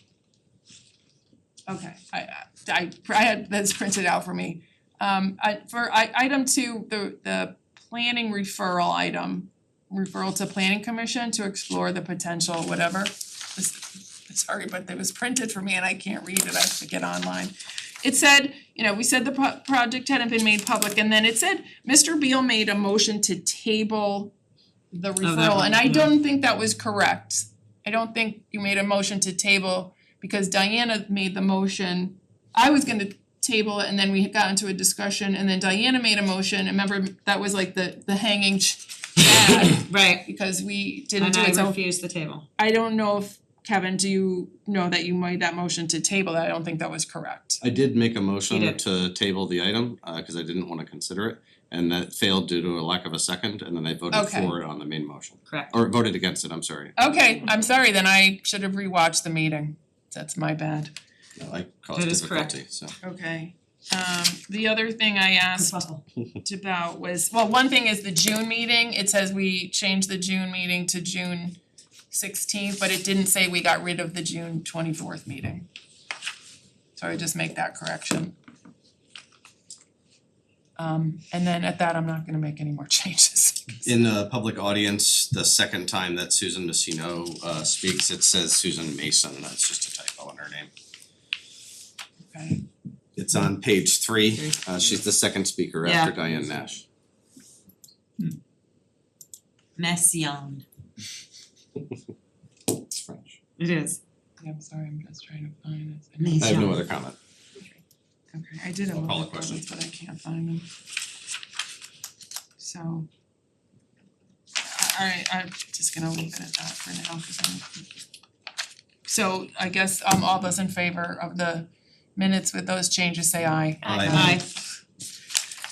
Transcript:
Okay, I I- I I had this printed out for me. Um, I for I item two, the the planning referral item, referral to planning commission to explore the potential, whatever. This, sorry, but it was printed for me and I can't read it, I have to get online. It said, you know, we said the pro- project hadn't been made public and then it said, Mr. Beal made a motion to table the referral, Oh, one, and I yeah. don't think that was correct. I don't think you made a motion to table because Diana made the motion. I was gonna table it and then we got into a discussion and then Diana made a motion, and remember, that was like the the hanging ch- bag Right, because we didn't and do it, I so refuse the table. I don't know if, Kevin, do you know that you made that motion to table that, I don't think that was correct. I did make a You motion did. to table the item, uh cause I didn't wanna consider it, and that failed due to a lack of a second, and then I voted Okay. for it on the main motion. Correct. Or voted against it, I'm sorry. Okay, I'm sorry, then I should have rewatched the meeting, that's my bad. No, I caused That is correct. difficulty, so. Okay, um, the other thing I asked about was, well, one thing is the June meeting, it says we changed the June meeting to June sixteenth, but it didn't say we got rid of the June twenty-fourth meeting. So I just make that correction. Um, and then at that, I'm not gonna make any more changes. In the public audience, the second time that Susan Messino uh speaks, it says Susan Mason, that's just a typo in her name. Okay, It's on page three, Three. uh she's the second speaker after Diane Nash. Messiaen, It's French. it is. yeah, I'm sorry, I'm just trying to find this. I have no other comment. Okay, I did have I'll all call the a question. comments, but I can't find them. So. Alright, I'm just gonna leave it at that for now, cause I'm. So I guess um all those in favor of the minutes with those changes say aye. Aye. Aye.